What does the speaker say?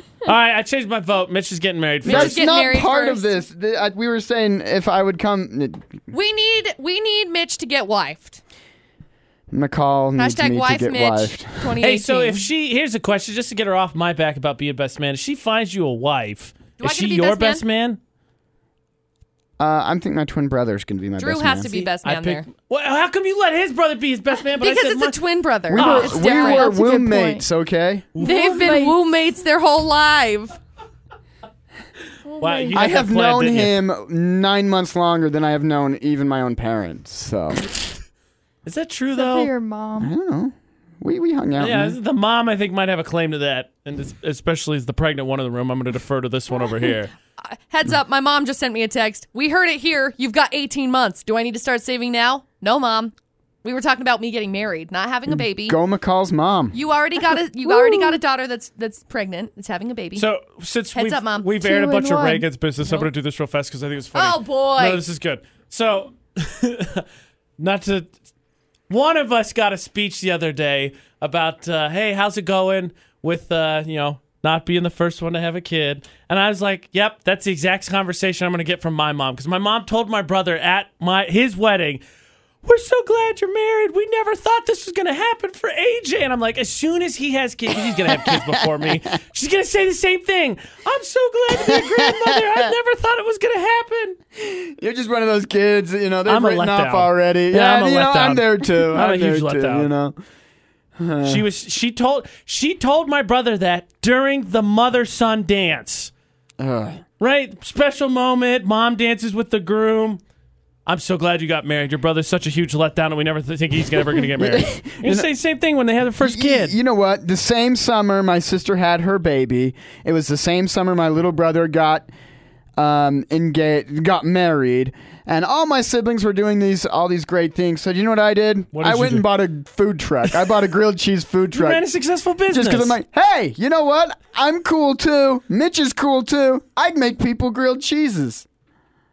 right, I changed my vote. Mitch is getting married. Mitch first. is getting That's not married part first. of this. Th- I- we were saying if I would come, we need we need Mitch to get wifed. McCall needs Hashtag me wife to get Mitch. wifed. 2018. Hey, so if she here's a question, just to get her off my back about being best man. If she finds you a wife, Do I is get she to be your best man? man? Uh, I'm thinking my twin brother's gonna be my Drew best has man. to be best man I there picked. Well, how come you let his brother be his best man? But I because said it's mine- a twin brother. We were, Oh, it's we different. were That's a good womb mates, okay? They've been Roommates. womb mates their whole life. Wow, you I had that have planned, known didn't you? him nine months longer than I have known even my own parents. So Is that true Except for though? your mom. I don't know. We we hung out. Yeah, man. the mom I think might have a claim to that, and es- especially as the pregnant one in the room, I'm going to defer to this one over here. Heads up, my mom just sent me a text. We heard it here. You've got 18 months. Do I need to start saving now? No, mom. We were talking about me getting married, not having a baby. Mm, Go McCall's mom. You already got a you already got a daughter that's that's pregnant, that's having a baby. So since Heads we've, up, Mom. we've Two aired a and bunch of one. Reagan's business, I'm going to do this real fast because I think it's funny. oh boy. No, this is good. So, not to. One of us got a speech the other day about, uh, hey, how's it going with, uh, you know, not being the first one to have a kid. And I was like, yep, that's the exact conversation I'm going to get from my mom. Because my mom told my brother at my his wedding, we're so glad you're married. We never thought this was going to happen for AJ. And I'm like, as soon as he has kids, 'cause he's going to have kids before me. She's going to say the same thing. I'm so glad to be a grandmother. I never thought it was going to happen. You're just one of those kids, that, you know. They've I'm a written letdown. off already. Yeah, I'm a you know, letdown. I'm there too. I'm a huge there too, letdown. You know, She was she told she told my brother that during the mother son dance. Ugh. Right? Special moment, mom dances with the groom. I'm so glad you got married. Your brother's such a huge letdown, and we never th- think he's ever going to get married. you say the same thing when they have their first kid. You know what? The same summer my sister had her baby. It was the same summer my little brother got um engaged, got married, and all my siblings were doing these all these great things. So do you know what I did? What did I you went do? and bought a food truck. I bought a grilled cheese food You truck. ran a successful business. just because I'm like, hey, you know what? I'm cool too. Mitch is cool too. I'd make people grilled cheeses.